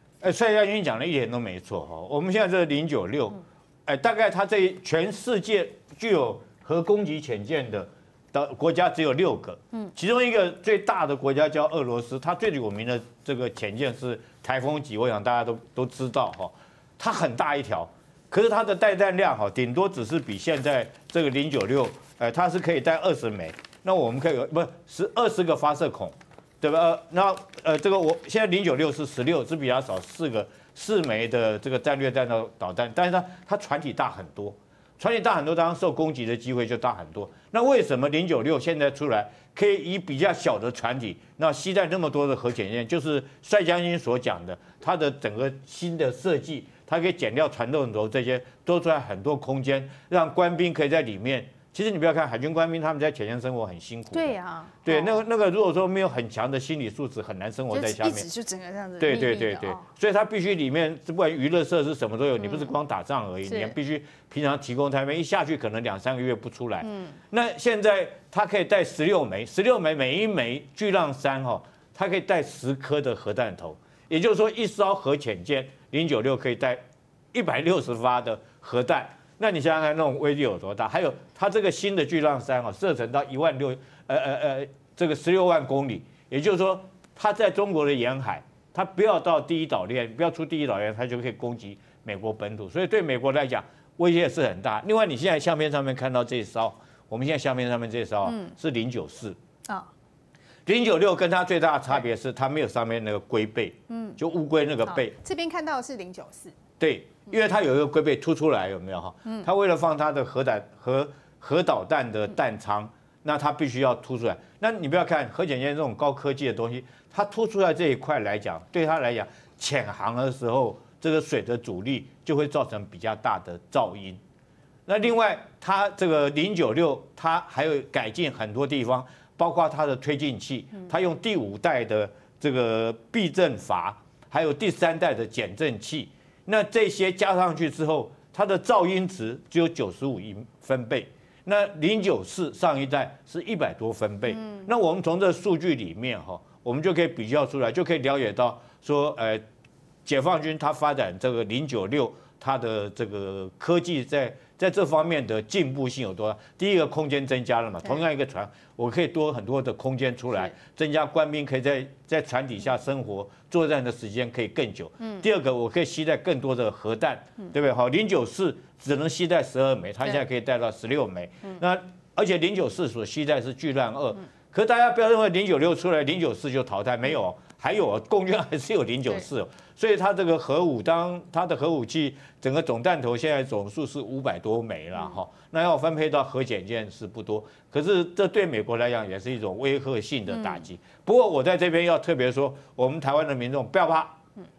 哎，蔡将军讲的一点都没错哈。我们现在这零九六，哎，大概它这全世界具有核攻击潜舰的的国家只有六个，嗯，其中一个最大的国家叫俄罗斯，它最有名的这个潜舰是台风级，我想大家都都知道哈，它很大一条，可是它的带弹量哈，顶多只是比现在这个零九六，呃，它是可以带二十枚，那我们可以不是二十个发射孔，对吧？呃，那呃，这个我现在零九六是十六，是比较少四个四枚的这个战略弹道导弹，但是它它船体大很多，船体大很多，当然受攻击的机会就大很多。那为什么零九六现在出来可以以比较小的船体，那携带那么多的核潜舰？就是帅将军所讲的，它的整个新的设计。它可以减掉传动轴，这些多出来很多空间，让官兵可以在里面。其实你不要看海军官兵，他们在潜舰生活很辛苦。对呀，对，那个那个，如果说没有很强的心理素质，很难生活在下面。就整个这样子。对对对对，所以它必须里面不管娱乐设施什么都有，你不是光打仗而已，你必须平常提供他们，一下去可能两三个月不出来。嗯。那现在它可以带十六枚，十六枚每一枚巨浪三哈，它可以带十颗的核弹头，也就是说一艘核潜舰。零九六可以带一百六十发的核弹，那你想想看，那种威力有多大？还有它这个新的巨浪三啊，射程到一万六，呃呃呃，这个十六万公里，也就是说，它在中国的沿海，它不要到第一岛链，不要出第一岛链，它就可以攻击美国本土，所以对美国来讲威胁是很大。另外，你现在相片上面看到这艘，我们现在相片上面这艘是零九四啊。零九六跟它最大的差别是，它没有上面那个龟背，嗯，就乌龟那个背。这边看到的是零九四。对，因为它有一个龟背凸出来，有没有哈？嗯。它为了放它的核弹核核导弹的弹仓，那它必须要凸出来。那你不要看核潜舰这种高科技的东西，它凸出来这一块来讲，对它来讲，潜航的时候这个水的阻力就会造成比较大的噪音。那另外，它这个零九六，它还有改进很多地方。包括它的推进器，它用第五代的这个避震阀，还有第三代的减震器，那这些加上去之后，它的噪音值只有九十五分贝，那零九四上一代是一百多分贝。那我们从这数据里面哈，我们就可以比较出来，就可以了解到说，呃，解放军它发展这个零九六，它的这个科技在。在这方面的进步性有多大？第一个空间增加了嘛，同样一个船，我可以多很多的空间出来，增加官兵可以在在船底下生活作战的时间可以更久。嗯。第二个，我可以携带更多的核弹，对不对？好，零九四只能携带十二枚，它现在可以带到十六枚。嗯。那而且零九四所携带是巨浪二，可是大家不要认为零九六出来零九四就淘汰，没有。还有共军还是有零九四，所以它这个核武，当它的核武器整个总弹头现在总数是五百多枚了哈，那要分配到核潜舰是不多，可是这对美国来讲也是一种威吓性的打击。不过我在这边要特别说，我们台湾的民众不要怕，